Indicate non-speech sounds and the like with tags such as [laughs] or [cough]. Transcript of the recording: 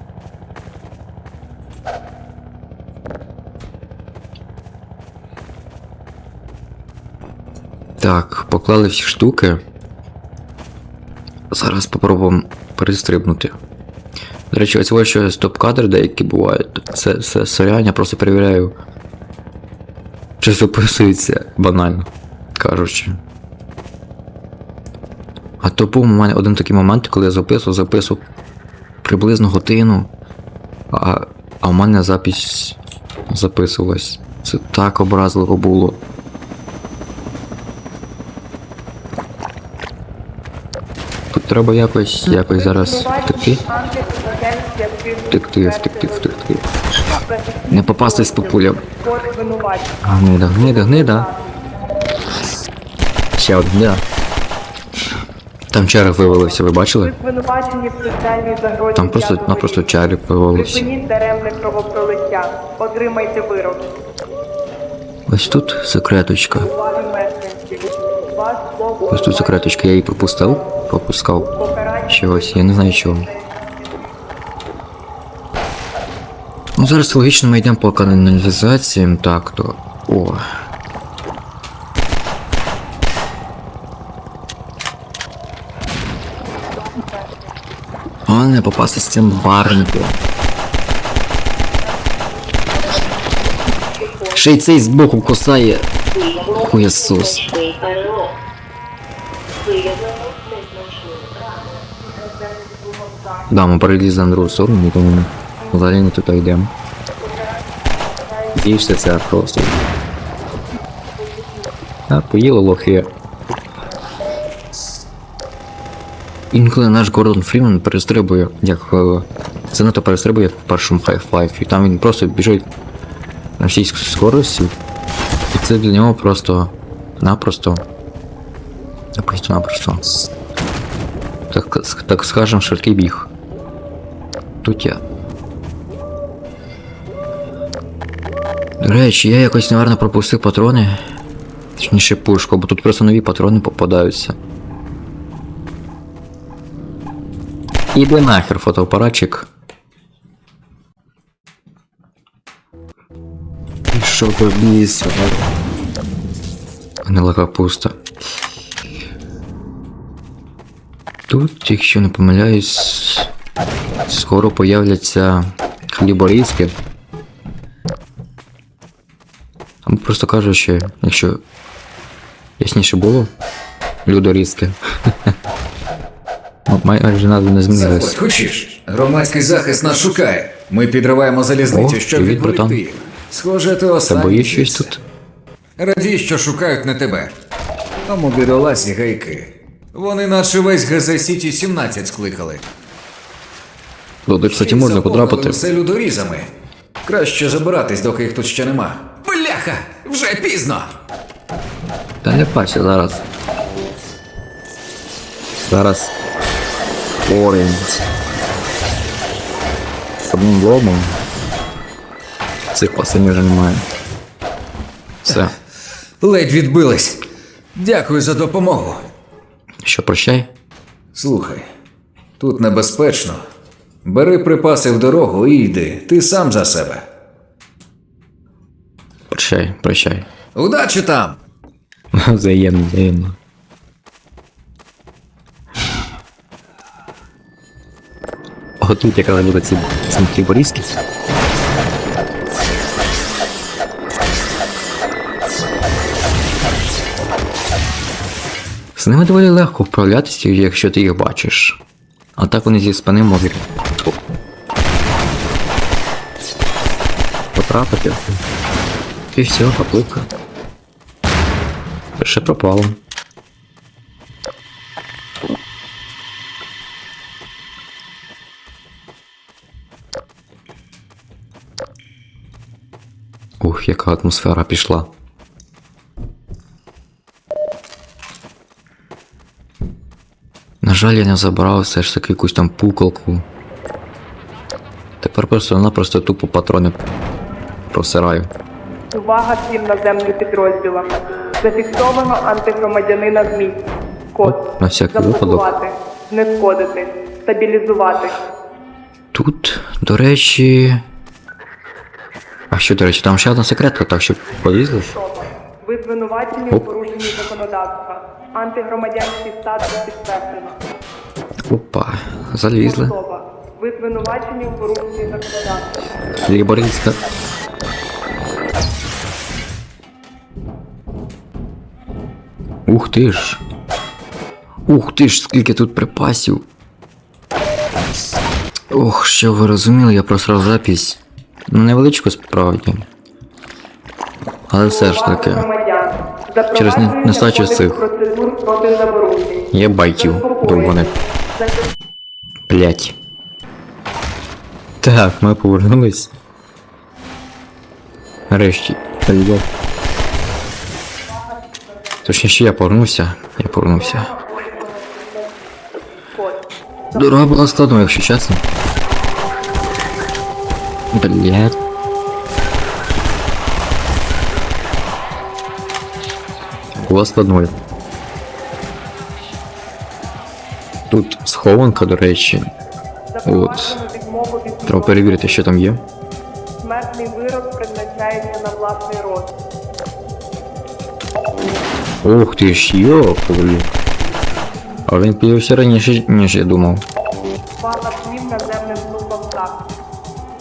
Так, поклали всі штуки. Зараз попробуємо перестрибнути. До речі, ось ось що стоп-кадри деякі бувають. Це, це сорянь, я просто перевіряю. Чи записується банально кажучи. А то був у мене один такий момент, коли я записував, записував приблизно годину, а, а у мене запись записувалась. Це так образливо було. Треба якось, якось зараз втекти. Втекти, втекти, втекти. Не попастись по пулям. Гнида, гнида, гнида. Ще один. Там череп вивалився, ви бачили? Там просто, напросто рівня. череп вивалився. Отримайте вирок. Ось тут секреточка. Ось тут секреточка, я її пропустив, пропускав. Чогось, я не знаю чого. Ну зараз логічно ми йдемо по каналізаціям, так то. О. Головне не попасти з цим барником. Ще й цей збоку кусає. Хуєсос. Да, ми перелізли на другу сторону, тому взагалі не туди йдемо. Дійшся це просто. А, поїли лохи. Інколи наш Гордон Фрімен перестрибує, як е, занадто перестрибує як в першому Half-Life, і там він просто біжить на всій скорості. І це для нього просто напросто. Просто напросто. Так, так скажем, швидкий біг. Тут я. До речі, я якось, наверное, пропустив патрони. Точніше пушку, бо тут просто нові патрони попадаються. Іди нахер фотоапаратчик. Що сюди? Гнила капуста. Тут, якщо не помиляюсь, скоро появляться хліборізки. Або просто кажучи, якщо ясніше було, людорізки. [laughs] Майже назва не змінилась. Заходь, хочеш? Громадський захист нас шукає. Ми підриваємо залізницю, О, щоб привіт, відволікти їх. Схоже, ти Та останній. боїш щось тут? Радій, що шукають не тебе. Тому бідоласі гайки. Вони наче весь ГЗ Сіті 17 скликали. Туди, кстати, можна потрапити. Все людорізами. Краще забиратись, доки їх тут ще нема. Бляха! Вже пізно! Та не паче зараз. Зараз. Оранж. Одним бломом. Цих пасинів вже немає. Все. Ледь відбились. Дякую за допомогу. Що, прощай? Слухай, тут небезпечно. Бери припаси в дорогу і йди. Ти сам за себе. Прощай, прощай. Удачі там! [laughs] Взаємно, взаємно. Готуйте, якраз буде ці сміхлі порізки. Ними доволі легко вправлятися, якщо ти їх бачиш. А так вони зі спини можуть потрапити. І все, попливка. Ще пропало. Ух, яка атмосфера пішла. Жаль, я не забрав все ж таки якусь там пукалку. Тепер просто-напросто тупо патрони просираю. Увага всім наземним підрозділам. Зафіксовано антигромадянина в місті. Код. На всякий випадок. Заблокувати, знешкодити, стабілізувати. Тут, до речі. А що, до речі, там ще одна секретка, так що полізли? Ви звинувачені у порушенні законодавства. Антигромадянський статус підтверджено. Опа, залізли. Ви звинувачені у порушенні законодавства. Ліборинська. Ух ти ж. Ух ти ж, скільки тут припасів. Ох, що ви розуміли, я просрав запись. Ну, невеличку справді. Але все ж таки. Через нестачу цих. Є байтів довбаних. Блять. Так, ми повернулись. Нарешті. Полюбов. Точніше, я повернувся. Я повернувся. Дорога була складно, якщо чесно. Блять. Була складною. Тут схованка, до речі. Від Треба перевірити, що там є. Смертний вирок призначається на власний розсуд. Ух ти ж, йоповлі. А він появився раніше, ніж я думав. Увага всім наземним службам захисту.